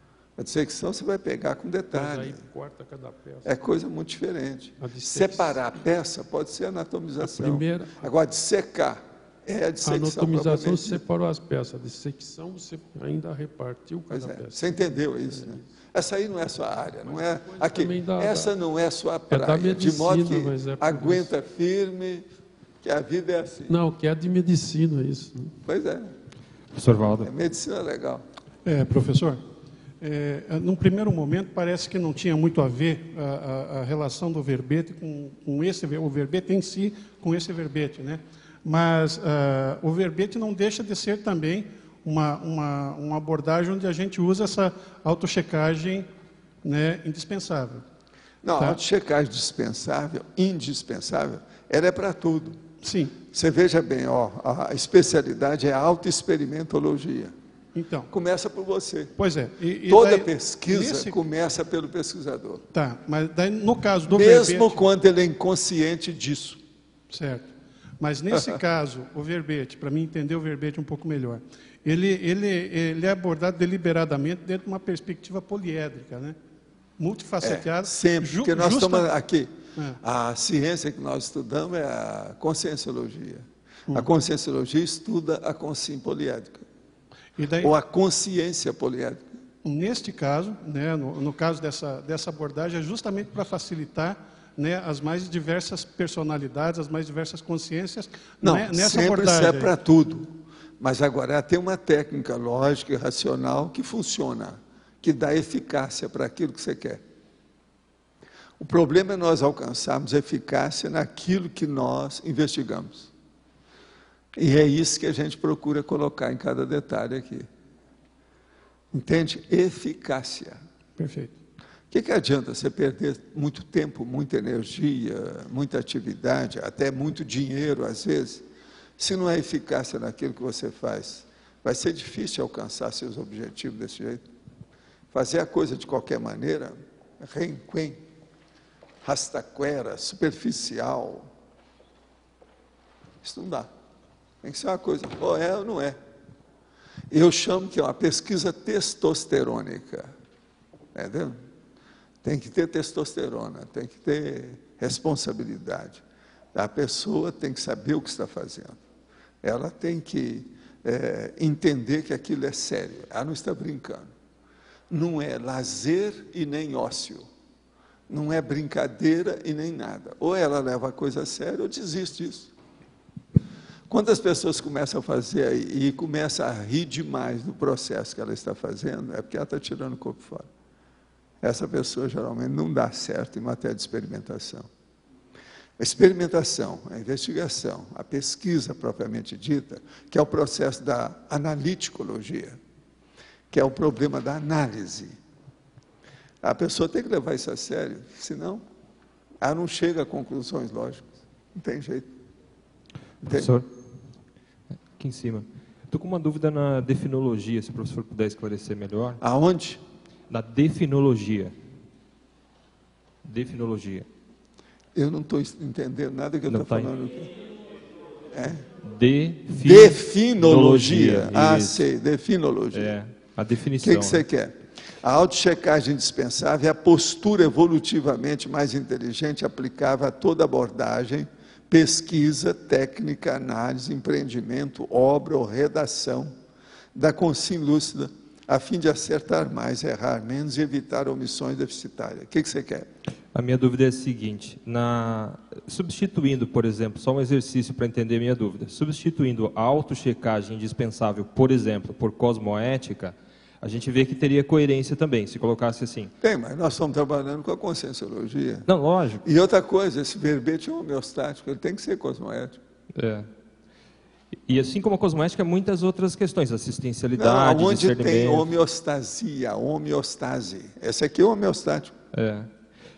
A dissecção você vai pegar com detalhe. É coisa muito diferente. Separar a peça pode ser anatomização. A primeira, Agora, dissecar é a dissecção. A anatomização você separou as peças. A dissecção você ainda repartiu cada é, peça. Você entendeu isso, é né? Essa aí não é sua área, não é aqui. Da, essa não é sua praia, é medicina, de modo que é aguenta isso. firme, que a vida é assim. Não, que é de medicina isso. Né? Pois é. Professor Valdo. É medicina legal. É, professor, é, num primeiro momento, parece que não tinha muito a ver a, a, a relação do verbete com, com, esse, o verbete em si com esse verbete, né? Mas uh, o verbete não deixa de ser também uma, uma, uma abordagem onde a gente usa essa autochecagem né, indispensável. Não, tá? a autochecagem dispensável, indispensável, ela é para tudo. Sim. Você veja bem, ó, a especialidade é a autoexperimentologia. Então. Começa por você. Pois é. E, e Toda daí, pesquisa nesse... começa pelo pesquisador. Tá, mas daí, no caso do Mesmo verbete... quando ele é inconsciente disso. Certo. Mas nesse caso, o verbete, para mim entender o verbete um pouco melhor, ele, ele, ele é abordado deliberadamente dentro de uma perspectiva poliédrica, né? multifacetada. É, sempre, ju, porque nós justa... estamos aqui. É. A ciência que nós estudamos é a conscienciologia. Hum. A conscienciologia estuda a consciência poliédrica. Ou a consciência poliédrica. Neste caso, né, no, no, caso dessa, dessa abordagem, é justamente para facilitar né, as mais diversas personalidades, as mais diversas consciências Não, né, nessa sempre abordagem. serve para tudo. Mas agora tem uma técnica lógica e racional que funciona, que dá eficácia para aquilo que você quer. O problema é nós alcançarmos eficácia naquilo que nós investigamos. E é isso que a gente procura colocar em cada detalhe aqui. Entende? Eficácia. Perfeito. O que, que adianta você perder muito tempo, muita energia, muita atividade, até muito dinheiro às vezes, se não é eficácia naquilo que você faz? Vai ser difícil alcançar seus objetivos desse jeito. Fazer a coisa de qualquer maneira, renquen, rastaquera, superficial. Isso não dá. Tem que ser uma coisa, ou é ou não é. Eu chamo que é uma pesquisa testosterônica. Entendeu? Tem que ter testosterona, tem que ter responsabilidade. A pessoa tem que saber o que está fazendo. Ela tem que é, entender que aquilo é sério. Ela não está brincando. Não é lazer e nem ócio. Não é brincadeira e nem nada. Ou ela leva a coisa a sério ou desiste disso. Quando as pessoas começam a fazer e começam a rir demais do processo que ela está fazendo, é porque ela está tirando o corpo fora. Essa pessoa geralmente não dá certo em matéria de experimentação. A experimentação, a investigação, a pesquisa propriamente dita, que é o processo da analiticologia, que é o problema da análise. A pessoa tem que levar isso a sério, senão ela não chega a conclusões lógicas. Não tem jeito. Professor, aqui em cima. Estou com uma dúvida na definologia, se o professor puder esclarecer melhor. Aonde? Na definologia. Definologia. Eu não estou entendendo nada que eu estou tá falando aqui. É? Defi- Definologia. Ah, Isso. sei, definologia. É, a O definição. que, que você quer? A autochecagem indispensável é a postura evolutivamente mais inteligente aplicável a toda abordagem, pesquisa, técnica, análise, empreendimento, obra ou redação da consciência lúcida, a fim de acertar mais, errar menos e evitar omissões deficitárias. O que, que você quer? A minha dúvida é a seguinte: na... substituindo, por exemplo, só um exercício para entender minha dúvida, substituindo a autochecagem indispensável, por exemplo, por cosmoética, a gente vê que teria coerência também, se colocasse assim. Tem, mas nós estamos trabalhando com a conscienciologia. Não, lógico. E outra coisa, esse verbete é homeostático, ele tem que ser cosmoético. É. E assim como a cosmoética, muitas outras questões, Não, assistencialidade, onde tem homeostasia, homeostase. Esse aqui é homeostático. É.